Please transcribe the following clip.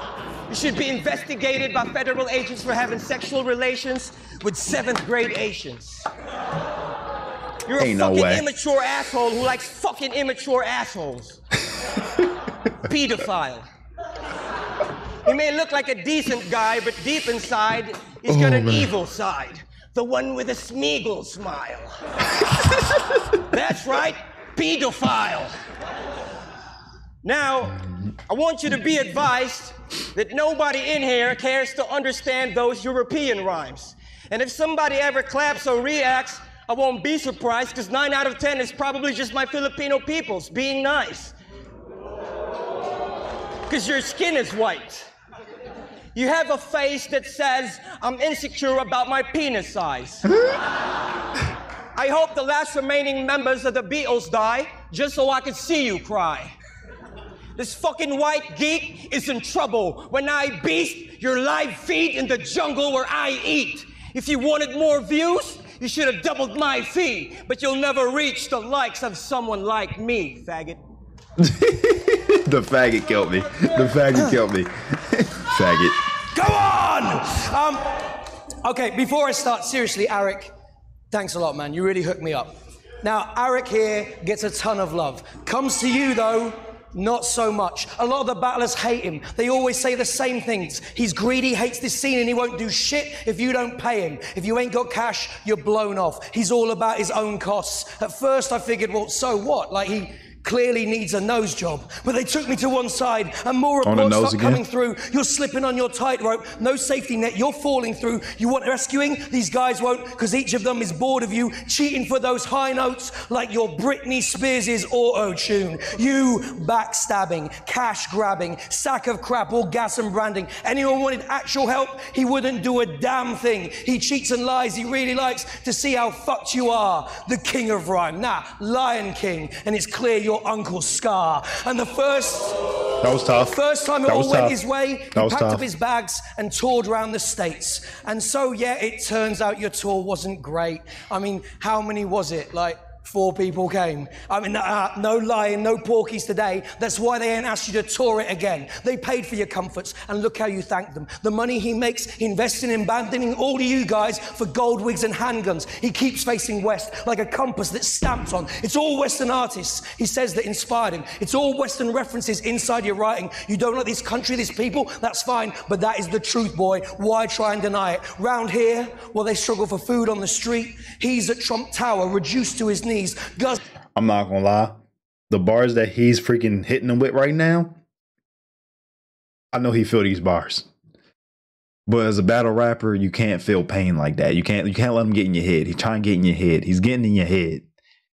You should be investigated by federal agents for having sexual relations with seventh grade Asians. You're Ain't a no fucking way. immature asshole who likes fucking immature assholes. Pedophile. He may look like a decent guy, but deep inside, he's got Oh, an man. evil side. The one with a Smeagol smile. That's right, pedophile. Now, I want you to be advised that nobody in here cares to understand those European rhymes. And if somebody ever claps or reacts, I won't be surprised because nine out of ten is probably just my Filipino peoples being nice. Because your skin is white. You have a face that says, I'm insecure about my penis size. I hope the last remaining members of the Beatles die just so I can see you cry. This fucking white geek is in trouble when I beast your live feed in the jungle where I eat. If you wanted more views, you should have doubled my fee, but you'll never reach the likes of someone like me, faggot. the faggot killed me. The faggot killed me. faggot. Go on! Um, okay, before I start, seriously, Arik, thanks a lot, man. You really hooked me up. Now, Arik here gets a ton of love. Comes to you, though, not so much. A lot of the battlers hate him. They always say the same things. He's greedy, hates this scene, and he won't do shit if you don't pay him. If you ain't got cash, you're blown off. He's all about his own costs. At first, I figured, well, so what? Like, he clearly needs a nose job. But they took me to one side, and more reports nose start again? coming through. You're slipping on your tightrope, no safety net, you're falling through. You want rescuing? These guys won't, because each of them is bored of you, cheating for those high notes like your Britney Spears' auto tune. You backstabbing, cash grabbing, sack of crap, all gas and branding. Anyone wanted actual help, he wouldn't do a damn thing. He cheats and lies, he really likes to see how fucked you are. The king of rhyme, nah, Lion King, and it's clear your Uncle Scar. And the first That was tough. First time it That all went tough. his way, he That was packed tough. up his bags and toured around the states. And so, yeah, it turns out your tour wasn't great. I mean, how many was it? Like. Four people came. I mean, uh, no lying, no porkies today. That's why they ain't asked you to tour it again. They paid for your comforts, and look how you thank them. The money he makes investing in abandoning all of you guys for gold wigs and handguns. He keeps facing west like a compass that's stamped on. It's all Western artists, he says, that inspired him. It's all Western references inside your writing. You don't like this country, this people, that's fine, but that is the truth, boy. Why try and deny it? Round here, while they struggle for food on the street, he's at Trump Tower, reduced to his knees. Gus I'm not gonna lie. The bars that he's freaking hitting them with right now, I know he feel these bars. But as a battle rapper, you can't feel pain like that. You can't you can't let him get in your head. He's trying to get in your head. He's getting in your head.